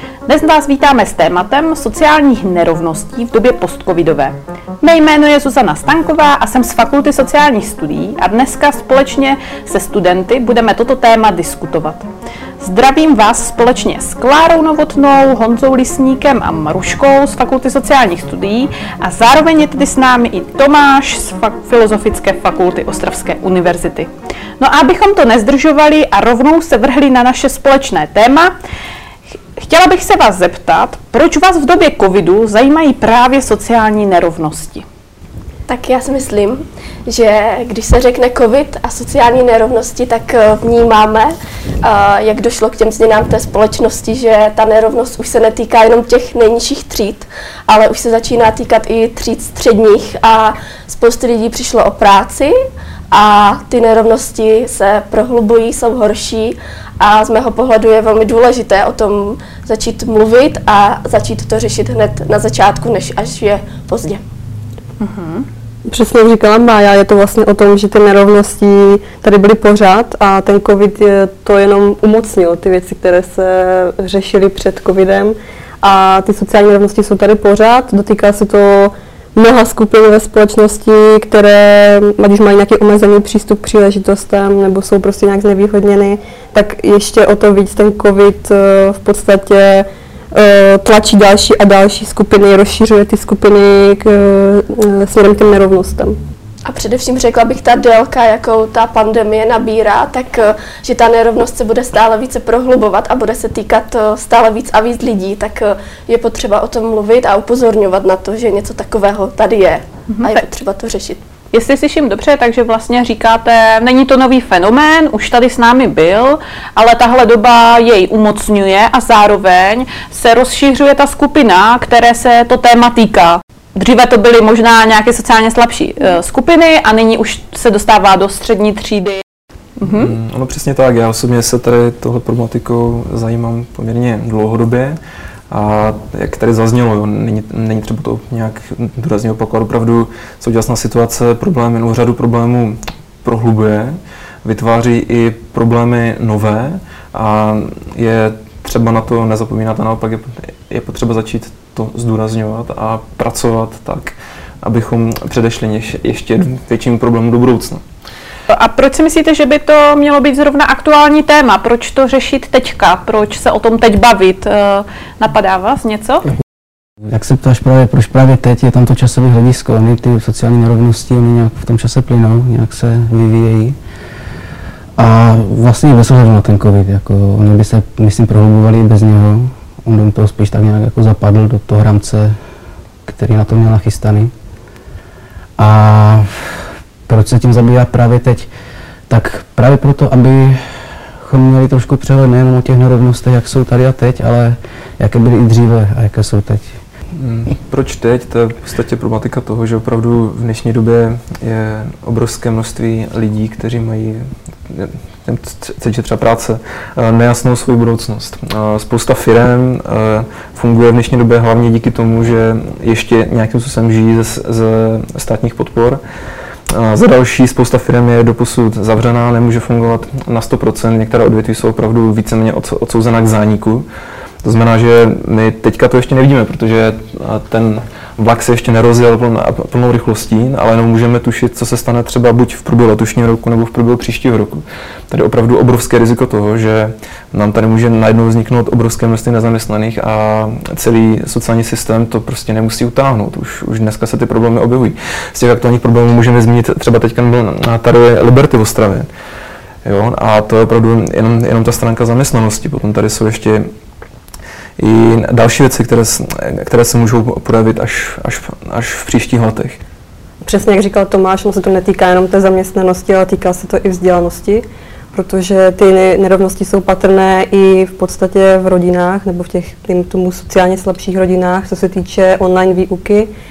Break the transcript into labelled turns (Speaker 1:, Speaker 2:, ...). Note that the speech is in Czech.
Speaker 1: Dnes vás vítáme s tématem sociálních nerovností v době postcovidové. Mé jméno je Zuzana Stanková a jsem z Fakulty sociálních studií a dneska společně se studenty budeme toto téma diskutovat. Zdravím vás společně s Klárou Novotnou, Honzou Lisníkem a Maruškou z Fakulty sociálních studií a zároveň je tady s námi i Tomáš z Filozofické fakulty Ostravské univerzity. No a abychom to nezdržovali a rovnou se vrhli na naše společné téma, chtěla bych se vás zeptat, proč vás v době covidu zajímají právě sociální nerovnosti?
Speaker 2: Tak já si myslím, že když se řekne COVID a sociální nerovnosti, tak eh, vnímáme, eh, jak došlo k těm změnám té společnosti, že ta nerovnost už se netýká jenom těch nejnižších tříd, ale už se začíná týkat i tříd středních a spoustu lidí přišlo o práci a ty nerovnosti se prohlubují, jsou horší a z mého pohledu je velmi důležité o tom začít mluvit a začít to řešit hned na začátku, než až je pozdě.
Speaker 3: Mm-hmm. Přesně jak říkala Mája, je to vlastně o tom, že ty nerovnosti tady byly pořád a ten covid to jenom umocnil, ty věci, které se řešily před covidem. A ty sociální nerovnosti jsou tady pořád, dotýká se to mnoha skupin ve společnosti, které, ať už mají nějaký omezený přístup k příležitostem nebo jsou prostě nějak znevýhodněny, tak ještě o to víc ten covid eh, v podstatě tlačí další a další skupiny, rozšiřuje ty skupiny k, eh, směrem k těm nerovnostem.
Speaker 2: A především řekla bych, ta délka, jakou ta pandemie nabírá, tak eh, že ta nerovnost se bude stále více prohlubovat a bude se týkat eh, stále víc a víc lidí, tak eh, je potřeba o tom mluvit a upozorňovat na to, že něco takového tady je mm-hmm. a je potřeba to řešit.
Speaker 1: Jestli slyším dobře, takže vlastně říkáte, není to nový fenomén, už tady s námi byl, ale tahle doba jej umocňuje a zároveň se rozšiřuje ta skupina, které se to téma týká. Dříve to byly možná nějaké sociálně slabší uh, skupiny a nyní už se dostává do střední třídy.
Speaker 4: Mhm. Mm, ono přesně tak. Já osobně se tady tohle problematikou zajímám poměrně dlouhodobě. A jak tady zaznělo, jo, není, není třeba to nějak důrazně opakovat, opravdu současná situace problémy, no řadu problémů prohlubuje, vytváří i problémy nové a je třeba na to nezapomínat a naopak je, je potřeba začít to zdůrazňovat a pracovat tak, abychom předešli ještě větším problémům do budoucna.
Speaker 1: A proč si myslíte, že by to mělo být zrovna aktuální téma? Proč to řešit teďka? Proč se o tom teď bavit? Eh, napadá vás něco?
Speaker 5: Jak se ptáš právě, proč právě teď je tam to časové hledisko, oni ty sociální nerovnosti, oni nějak v tom čase plynou, nějak se vyvíjejí. A vlastně bez ohledu na ten covid, jako oni by se, myslím, prohlubovali bez něho, on to spíš tak nějak jako zapadl do toho rámce, který na to měl nachystaný. A proč se tím zabývat právě teď? Tak právě proto, abychom měli trošku přehled nejen o těch nerovnostech, jak jsou tady a teď, ale jaké byly i dříve a jaké jsou teď.
Speaker 4: Hmm, proč teď? To je v podstatě problematika toho, že opravdu v dnešní době je obrovské množství lidí, kteří mají třeba práce, eh, nejasnou svou budoucnost. Eh, spousta firm eh, funguje v dnešní době hlavně díky tomu, že ještě nějakým způsobem žijí ze státních podpor. Za další spousta firm je doposud zavřená, nemůže fungovat na 100%, některé odvětví jsou opravdu víceméně odsouzená k zániku. To znamená, že my teďka to ještě nevidíme, protože ten vlak se ještě nerozjel plnou, rychlostí, ale jenom můžeme tušit, co se stane třeba buď v průběhu letošního roku nebo v průběhu příštího roku. Tady je opravdu obrovské riziko toho, že nám tady může najednou vzniknout obrovské množství nezaměstnaných a celý sociální systém to prostě nemusí utáhnout. Už, už dneska se ty problémy objevují. Z těch aktuálních problémů můžeme zmínit třeba teďka byl tady Liberty v Ostravě. Jo, a to je opravdu jenom, jenom ta stránka zaměstnanosti. Potom tady jsou ještě i další věci, které, které se můžou projevit až, až, až v příštích letech.
Speaker 3: Přesně jak říkal Tomáš, no se to netýká jenom té zaměstnanosti, ale týká se to i vzdělanosti, protože ty nerovnosti jsou patrné i v podstatě v rodinách nebo v těch tomu sociálně slabších rodinách, co se týče online výuky.